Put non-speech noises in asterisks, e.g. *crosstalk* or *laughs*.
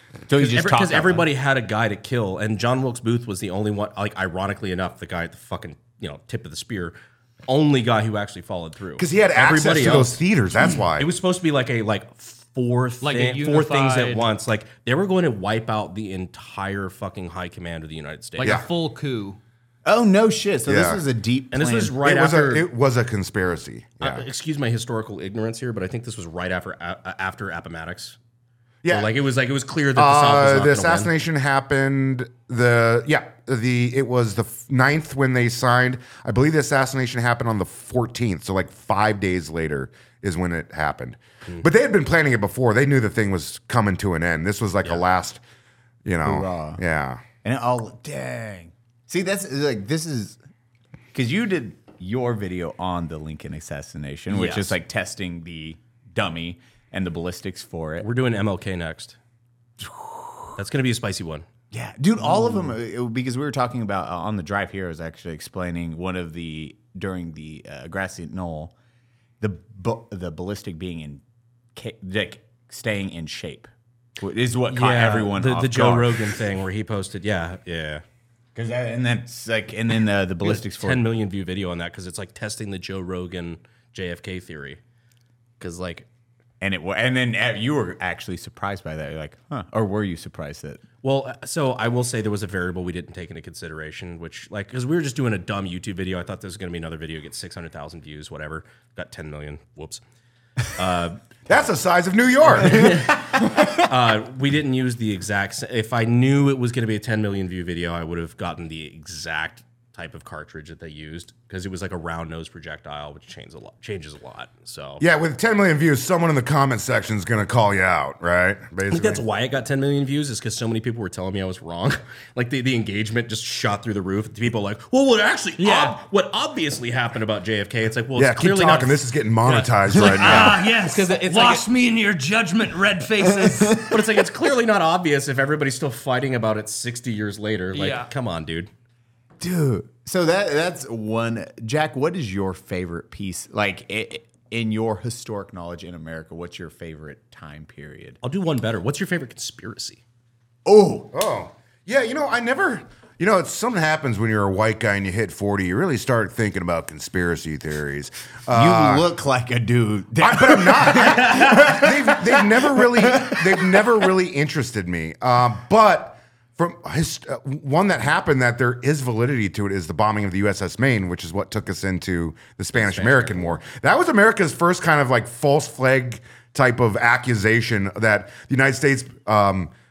so he just Because talked up. everybody had a guy to kill, and John Wilkes Booth was the only one. Like, ironically enough, the guy at the fucking you know tip of the spear, only guy who actually followed through. because he had access Everybody to else- Mm. those theaters. That's why. It was supposed to be like a like four Like thi- a four things at unified- once. Like they were going to wipe out the entire fucking high command of the United States. Like Yeah. a full coup. Oh no, shit. So Yeah. this is a deep. and this plan. was right it was after. a it was a conspiracy. Yeah, uh, excuse my historical ignorance here, but I think this was right after uh, after Appomattox. yeah. So, like it was like it was clear that the South was Uh, not the gonna win. assassination happened. The yeah, the it was the f- ninth when they signed. I believe the assassination happened on the fourteenth, so like five days later is when it happened. Hmm. But they had been planning it before. They knew the thing was coming to an end. This was like a last, you know, Hoorah. yeah. And it all dang. See, that's like this is because you did your video on the Lincoln assassination, which Yes. is like testing the dummy and the ballistics for it. We're doing MLK next. That's gonna be a spicy one. Yeah, dude, all of them. uh, Because we were talking about uh, on the drive here, I was actually explaining one of the during the uh, grassy knoll, the bu- the ballistic being in, ca- like staying in shape, wh- is what caught everyone the, off the Joe guard. Rogan thing where he posted, *laughs* yeah, yeah, 'Cause that- and that's like, and then uh, the ballistics for ten million view video on that because it's like testing the Joe Rogan JFK theory. Because like and it wa- and then uh, you were actually surprised by that. You're like, huh? Or were you surprised that? Well, uh, so I will say there was a variable we didn't take into consideration, which like because we were just doing a dumb YouTube video. I thought this was going to be another video get six hundred thousand views, whatever. Got ten million. Whoops. That's the size of New *laughs* York. We didn't use the exact. s- If I knew it was going to be a ten million view video, I would have gotten the exact type of cartridge that they used because it was like a round nose projectile, which changes a lot. Changes a lot. So yeah, with 10 million views, someone in the comment section is gonna call you out, right? I Basically, think that's why it got 10 million views is because so many people were telling me I was wrong. *laughs* like the, the engagement just shot through the roof. People like, well, what actually, yeah. what obviously happened about JFK? It's like, well, yeah. it's Keep clearly not- talking. This is getting monetized right now. *laughs* Ah, yes. it's like Lost me in your judgment, red faces. *laughs* but it's like it's clearly not obvious if everybody's still fighting about it 60 years later. Like, Yeah. come on, dude. Dude, so that that's one. Jack, what is your favorite piece? Like i in your historic knowledge in America, what's your favorite time period? I'll do one better. What's your favorite conspiracy? Oh, Oh, yeah. You know, I never. You know, it's, something happens when you're a white guy and you hit 40. You really start thinking about conspiracy theories. Uh, *laughs* you look like a dude. that- *laughs* but I'm not. they've, they've never really, they've never really interested me. Uh, but from his, uh, one that happened that there is validity to it is the bombing of the USS Maine, which is what took us into the Spanish American War. That was America's first kind of like false flag type of accusation that the United States. Um,